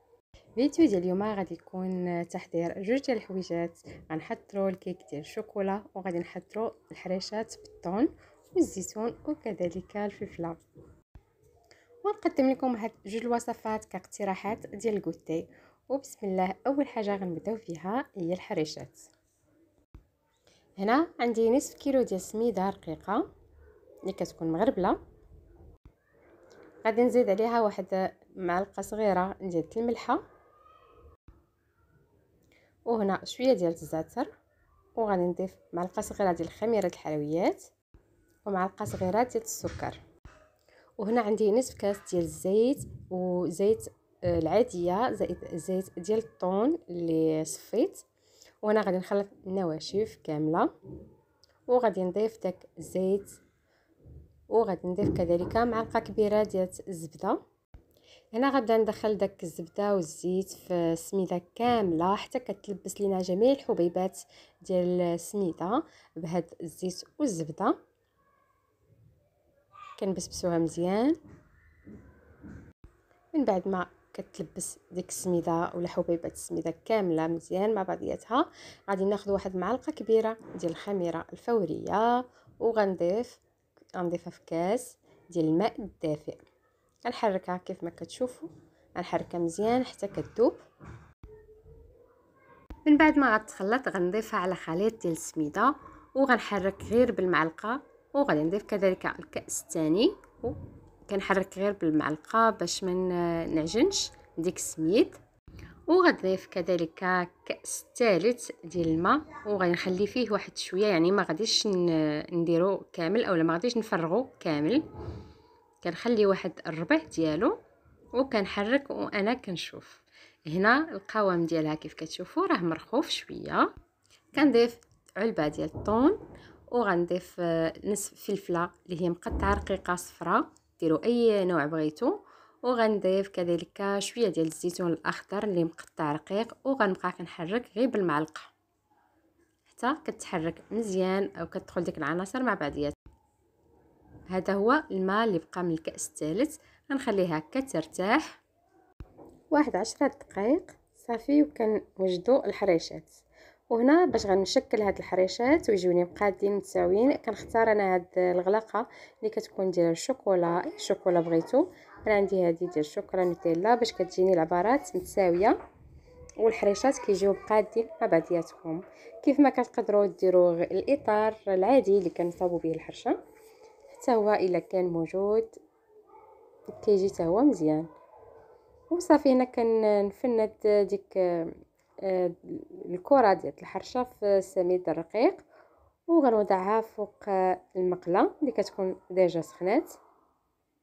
فيديو ديال اليوم غادي يكون تحضير جوج ديال الحويجات. غنحضروا الكيك ديال الشوكولا وغادي نحضروا الحريشات بالطون والزيتون وكذلك الفلفلة. ونقدم لكم هاد جوج الوصفات كاقتراحات ديال الكوتي. وبسم الله أول حاجة غنبداو فيها هي الحريشات. هنا عندي نصف كيلو ديال السميده رقيقة. اللي كتكون مغربلة. غادي نزيد عليها واحد معلقة صغيرة ديال الملحة. وهنا شوية ديال الزعتر. وغادي نضيف معلقة صغيرة ديال خميره الحلويات. ومعلقة صغيرة ديال السكر. وهنا عندي نصف كاس ديال الزيت وزيت آه، العادية زائد زيت ديال الطون اللي صفيت. وأنا غادي نخلط النواشف كاملة. وغادي نضيف داك الزيت وغادي نضيف كذلك معلقة كبيرة ديال الزبدة. هنا غنبدا ندخل داك الزبدة والزيت في السميده كاملة حتى كتلبس لينا جميع الحبيبات ديال السميدة بهاد الزيت والزبدة. كنبسبسوها مزيان. من بعد ما كتلبس ديك السميدة ولا حبيبات السميدة كاملة مزيان مع بعضياتها غادي ناخذ واحد المعلقه كبيرة ديال الخميرة الفورية وغنضيف غنضيفها في كاس ديال الماء الدافئ. غنحركها كيف ما كتشوفوا. غنحركها مزيان حتى كتذوب. من بعد ما غتخلط غنضيفها على خليط ديال السميدة وغنحرك غير بالمعلقة وغادي نضيف كذلك الكأس الثاني كنحرك غير بالمعلقة باش ما نعجنش ديك السميد. وغنضيف كذلك كأس ثالث ديال الماء وغادي نخلي فيه واحد شوية يعني ما غاديش نديرو كامل اولا ما غاديش نفرغو كامل. كنخلي واحد الربع ديالو وكنحرك وأنا كنشوف. هنا القوام ديالها كيف كتشوفوا راه مرخوف شوية. كنضيف علبة ديال الطون وغنضيف آه، نصف فلفلة اللي هي مقطعة رقيقة صفراء. ديروا أي نوع بغيتو. وغنضيف كذلك شوية ديال الزيتون الأخضر اللي مقطع رقيق وغنبقى كنحرك غير بالمعلقة. حتى كتحرك مزيان أو كتدخل ديك العناصر مع بعضياتها. هذا هو الماء اللي بقى من الكأس الثالث. غنخليها هكا ترتاح. واحد عشرة دقائق صافي وكنوجدوا الحريشات. وهنا باش غنشكل هاد الحريشات ويجوني مقادين متساويين كنختار أنا هاد الغلاقه اللي كتكون ديال الشوكولا اي شوكولا بغيتو. أنا عندي هذه ديال الشوكولا نوتيلا باش كتجيني العبارات متساوية والحريشات كيجيو بقادين مع بعضياتهم كيف ما كتقدروا ديروا الإطار العادي اللي كنصاوبوا به الحرشة حتى هو إلا كان موجود كيجي حتى هو مزيان. وصافي هنا كنفند ديك آه، الكرة ديال الحرشة في السميد الرقيق وغنوضعها فوق المقلة اللي كتكون ديجا سخنات.